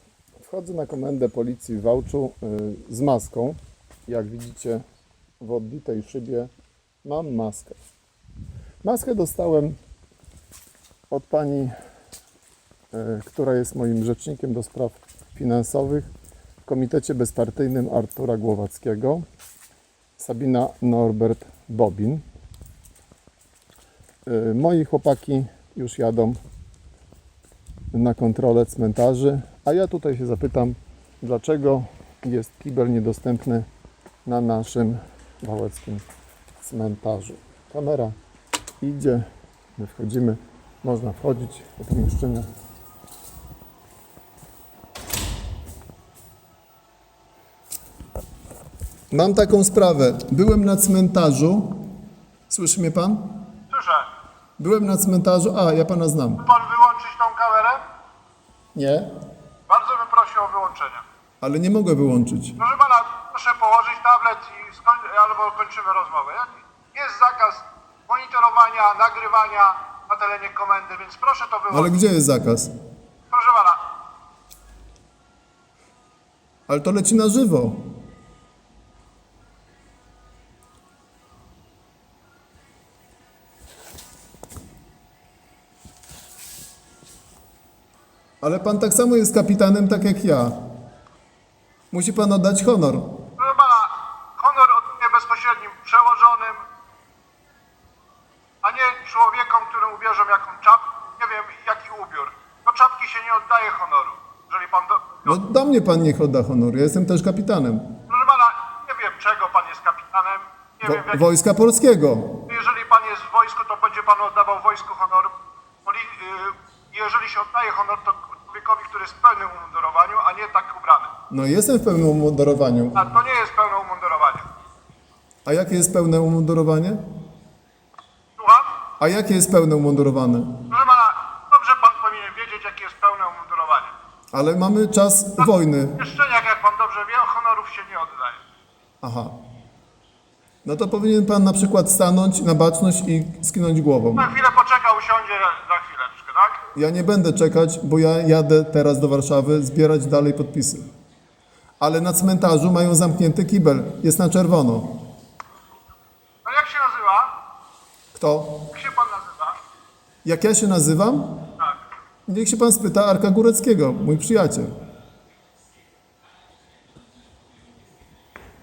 wchodzę na komendę policji w Wałczu y, z maską. Jak widzicie w odbitej szybie mam maskę. Maskę dostałem od pani, y, która jest moim rzecznikiem do spraw finansowych w Komitecie Bezpartyjnym Artura Głowackiego. Sabina Norbert Bobin. Y, Moi chłopaki już jadą na kontrolę cmentarzy, a ja tutaj się zapytam, dlaczego jest kibel niedostępny na naszym wałeckim cmentarzu. Kamera idzie, my wchodzimy, można wchodzić do pomieszczenia. Mam taką sprawę. Byłem na cmentarzu. Słyszy mnie pan? Słyszę. Byłem na cmentarzu. A, ja pana znam. Pan wyłączyć tą kamerę? Nie, Bardzo bym prosił o wyłączenie. ale nie mogę wyłączyć. Proszę pana, proszę położyć tablet i skoń... albo kończymy rozmowę. Jest zakaz monitorowania, nagrywania na terenie komendy, więc proszę to wyłączyć. Ale gdzie jest zakaz? Proszę pana, Ale to leci na żywo. Ale pan tak samo jest kapitanem, tak jak ja. Musi pan oddać honor. proszę pana, honor oddaję bezpośrednim przełożonym, a nie człowiekom, którym ubierzą jaką czapkę, nie wiem jaki ubiór. Do czapki się nie oddaje honoru, jeżeli pan do... No do mnie pan niech odda honor. Ja jestem też kapitanem. Proszę pana, nie wiem czego pan jest kapitanem, nie wiem. Wojska Polskiego. Jeżeli pan jest w wojsku, to będzie pan oddawał wojsku honor. Y, jeżeli się oddaje honor, to który jest w pełnym umundurowaniu, a nie tak ubrany. No jestem w pełnym umundurowaniu. A to nie jest pełne umundurowanie. A jakie jest pełne umundurowanie? Słucham? A jakie jest pełne umundurowane? Proszę pana, dobrze pan powinien wiedzieć, jakie jest pełne umundurowanie. Ale mamy czas wojny. W mieszczeniach, jak pan dobrze wie, honorów się nie oddaje. Aha. No to powinien pan na przykład stanąć na baczność i skinąć głową. Na chwilę poczeka, usiądzie za tak? Ja nie będę czekać, bo ja jadę teraz do Warszawy zbierać dalej podpisy. Ale na cmentarzu mają zamknięty kibel. Jest na czerwono. No jak się nazywa? Kto? Jak się pan nazywa? Jak ja się nazywam? Tak. Niech się pan spyta Arka Góreckiego, mój przyjaciel.